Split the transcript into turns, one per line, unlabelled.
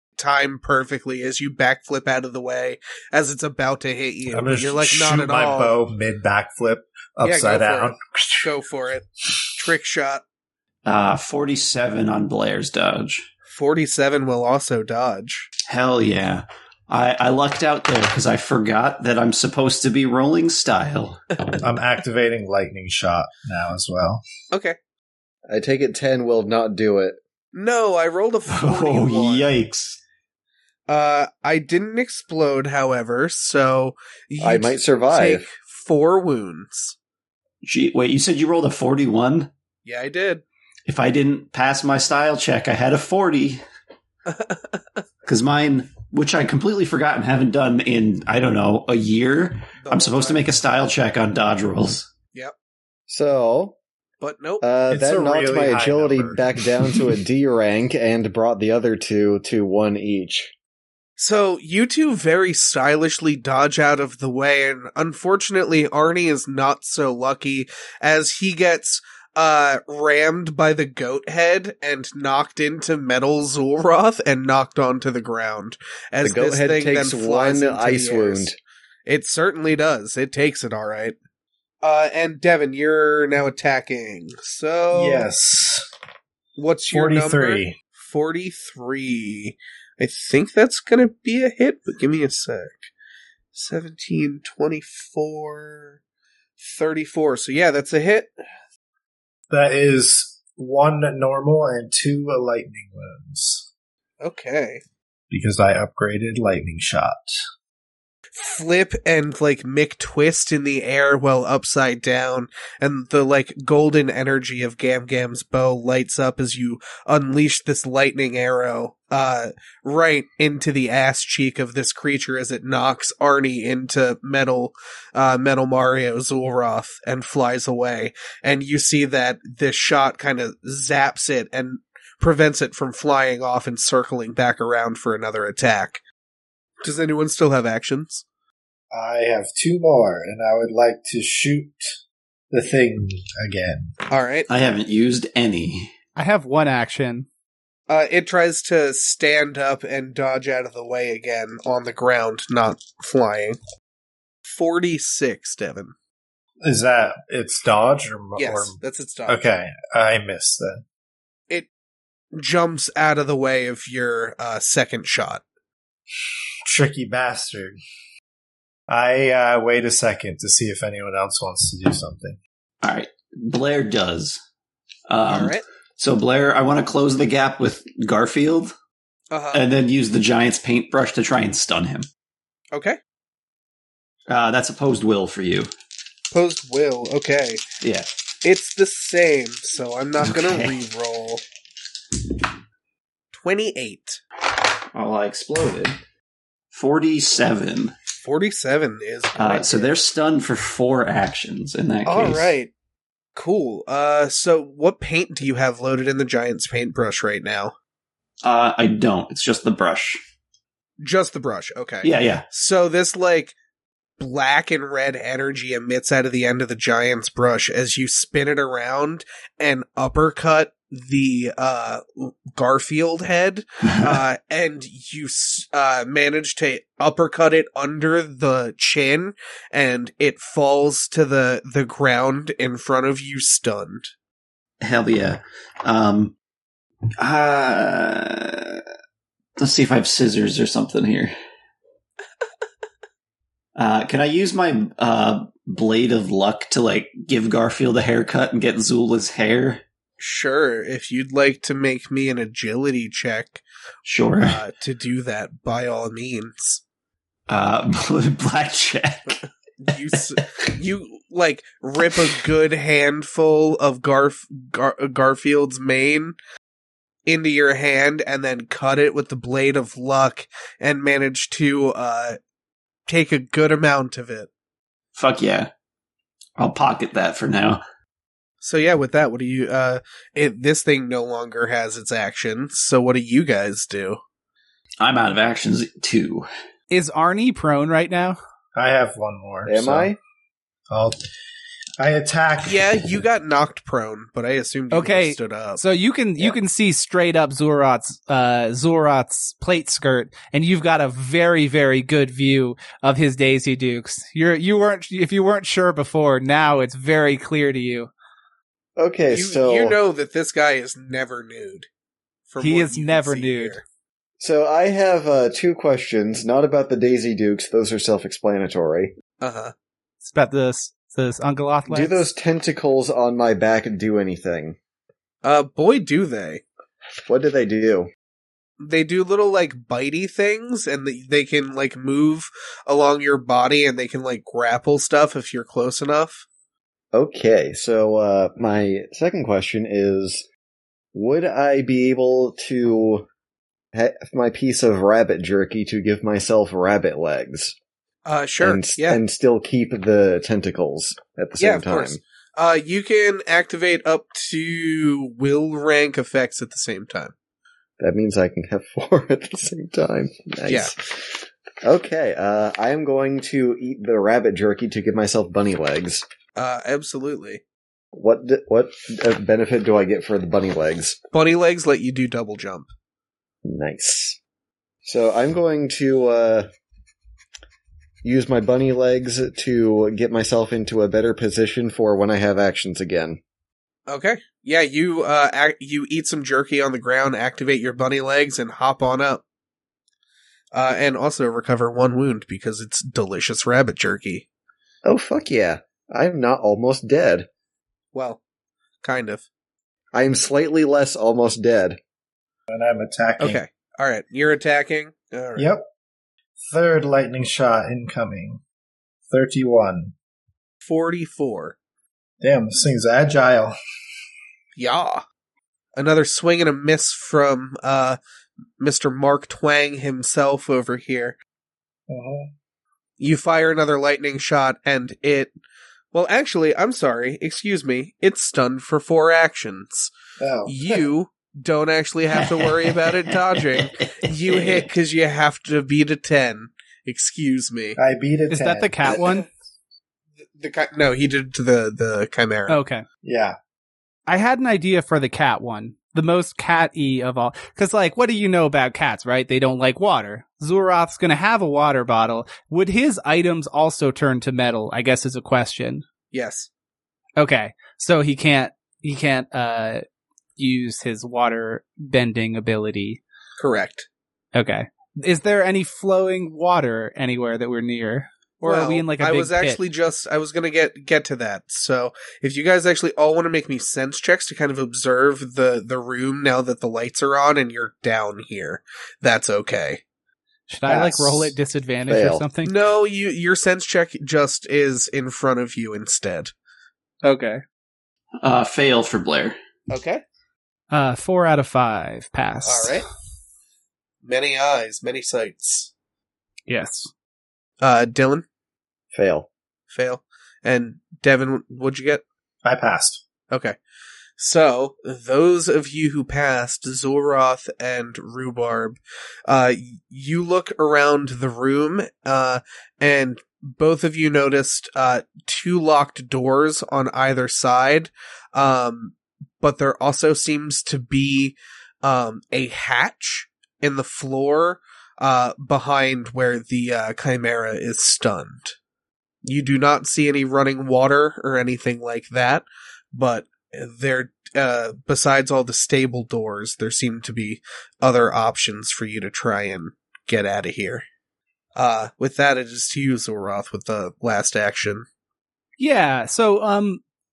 time perfectly as you backflip out of the way as it's about to hit you.
I'm
But
gonna
you're like
shoot
not at
my
all.
bow mid backflip
Yeah, go for
upside down.
Go for it. Trick shot.
Uh, 47 on Blair's dodge.
47 will also dodge.
Hell yeah. I, I lucked out there because I forgot that I'm supposed to be rolling style.
I'm activating lightning shot now as well.
Okay.
I take it 10 will not do it.
No, I rolled a 41.
Oh, yikes.
Uh, I didn't explode, however, so you
I might
take
survive.
four wounds.
Gee, wait, you said you rolled a 41?
Yeah, I did.
If I didn't pass my style check, I had a 40. Because mine, which I completely forgot and haven't done in, I don't know, a year,
The whole
I'm supposed to
time.
make a style check on dodge rolls.
So,
But nope.
uh,
It's
that
a
knocked
really
my
high
agility
number.
back down to a D rank and brought the other two to one each.
So you two very stylishly dodge out of the way, and unfortunately, Arnie is not so lucky as he gets uh rammed by the goat head and knocked into metal Zulroth and knocked onto the ground. As
the goat
this
head
thing
takes
then flies
one
into
ice
the air.
wound.
It certainly does. It takes it all right. Uh, and Devin, you're now attacking. So
Oh, Yes.
what's your number?
43.
43. I think that's going to be a hit, but give me a sec. 17, 24, 34. So, yeah, that's a hit.
That is one normal and two lightning wounds
Okay.
because I upgraded lightning shot.
Flip and, like, Mick twist in the air while upside down, and the, like, golden energy of Gam Gam's bow lights up as you unleash this lightning arrow, uh, right into the ass cheek of this creature as it knocks Arnie into metal, uh, metal Mario Zulroth and flies away. And you see that this shot kind of zaps it and prevents it from flying off and circling back around for another attack. Does anyone still have actions?
I have two more, and I would like to shoot the thing again.
All right.
I haven't used any.
I have one action.
Uh, it tries to stand up and dodge out of the way again on the ground, not flying. 46, Devin.
Is that its dodge or,
Yes,
or
that's its dodge.
okay? I missed that.
Jumps out of the way of your uh, second shot.
Tricky bastard. I uh, wait a second to see if anyone else wants to do something.
All right. Blair does. Um,
All right.
So, Blair, I want to close the gap with Garfield
Uh-huh.
and then use the Giants paintbrush to try and stun him.
Okay.
Uh, that's opposed will for you.
Post will. Okay.
Yeah.
It's the same, so I'm not going
Okay.
to re-roll. 28.
Well, I exploded. 47.
47 is.
Uh, so
great.
they're stunned for four actions in that case.
All right. Cool. Uh, so what paint do you have loaded in the Giants paintbrush right now?
Uh, I don't. It's just the brush.
Just the brush. Okay.
Yeah, yeah.
So this like black and red energy emits out of the end of the giant's brush as you spin it around and uppercut the uh Garfield head uh and you s- uh manage to uppercut it under the chin and it falls to the the ground in front of you stunned.
Hell yeah. Um, uh, let's see if I have scissors or something here. Uh, can I use my uh, blade of luck to like give Garfield a haircut and get Zula's hair?
Sure, if you'd like to make me an agility check
Sure.
uh, to do that by all means.
Uh, blackjack.
you s- you like rip a good handful of Garf Gar- Garfield's mane into your hand and then cut it with the blade of luck and manage to uh take a good amount of it.
Fuck yeah. I'll pocket that for now.
So yeah, with that, what do you uh it, this thing no longer has its actions. So what do you guys do?
I'm out of actions too.
Is Arnie prone right now?
I have one more.
Am
so
I?
I'll, I attack.
Yeah, you got knocked prone, but I assumed you
Okay,
okay. stood up.
So you can
Yeah.
you can see straight up Zorat's uh Zorat's plate skirt, and you've got a very very good view of his Daisy Dukes. You're you weren't if you weren't sure before, now it's very clear to you.
Okay,
you,
so
you know that this guy is never nude. from
He
what
is
you can
never
see
nude.
here.
so I have uh, two questions, not about the Daisy Dukes; those are self-explanatory.
Uh-huh.
It's about this this Ungoloth
Do
legs.
those tentacles on my back do anything?
Uh boy do they.
What do they do?
They do little like bitey things and they, they can like move along your body and they can like grapple stuff if you're close enough.
Okay, so uh, my second question is: Would I be able to have my piece of rabbit jerky to give myself rabbit legs?
Uh sure.
and, s-
yeah.
and still keep the tentacles at the same
Yeah, of
time.
course. Uh you can activate up to will rank effects at the same time.
That means I can have four at the same time. Nice. Okay, uh, I am going to eat the rabbit jerky to give myself bunny legs.
Uh absolutely.
What d- what uh, benefit do I get for the bunny legs?
Bunny legs let you do double jump.
Nice. So I'm going to uh, use my bunny legs to get myself into a better position for when I have actions again.
Okay. Yeah, you uh ac you eat some jerky on the ground, activate your bunny legs, and hop on up. Uh, and also recover one wound because it's delicious rabbit jerky.
Oh fuck yeah! I'm not almost dead.
Well, kind of.
I am slightly less almost dead.
And I'm attacking.
Okay. All right. You're attacking. All right.
Yep. Third lightning shot incoming. 31.
44.
Damn, this thing's agile.
Yeah. Another swing and a miss from uh, Mr. Mark Twang himself over here.
Mhm.
you fire another lightning shot and it well actually i'm sorry excuse me it's stunned for four actions
Oh.
you don't actually have to worry about it dodging you hit because you have to beat a 10 excuse me
I beat it.
Is that the cat one?
Uh, the, chi- no he did it to the the chimera
Okay.
Yeah.
I had an idea for the cat one. The most cat y of all. Cause like, what do you know about cats, right? They don't like water. Zoroth's gonna have a water bottle. Would his items also turn to metal? I guess is a question.
yes
Okay. So he can't, he can't, uh, use his water bending ability.
correct
Okay. Is there any flowing water anywhere that we're near? Or are
Well,
we in like a
I
big
was
pit?
actually just I was gonna get get to that. So if you guys actually all want to make me sense checks to kind of observe the the room now that the lights are on and you're down here, that's okay.
Should I like
Pass.
roll at disadvantage
Fail.
or something?
No, you your sense check just is in front of you instead.
Okay.
Uh, fail for Blair.
Okay.
Uh, four out of five. Pass.
All right. Many eyes, many sights.
Yes.
Uh, Dylan,
Fail.
fail, and Devin, what'd you get?
I passed.
Okay. So, those of you who passed, Zoroth and Rhubarb, uh, you look around the room, uh, and both of you noticed, uh, two locked doors on either side. Um, but there also seems to be, um, a hatch in the floor, uh, behind where the, uh, Chimera is stunned. You do not see any running water or anything like that but there uh besides all the stable doors there seem to be other options for you to try and get out of here uh with that it is to you zoroth with the last action
Yeah. So, um,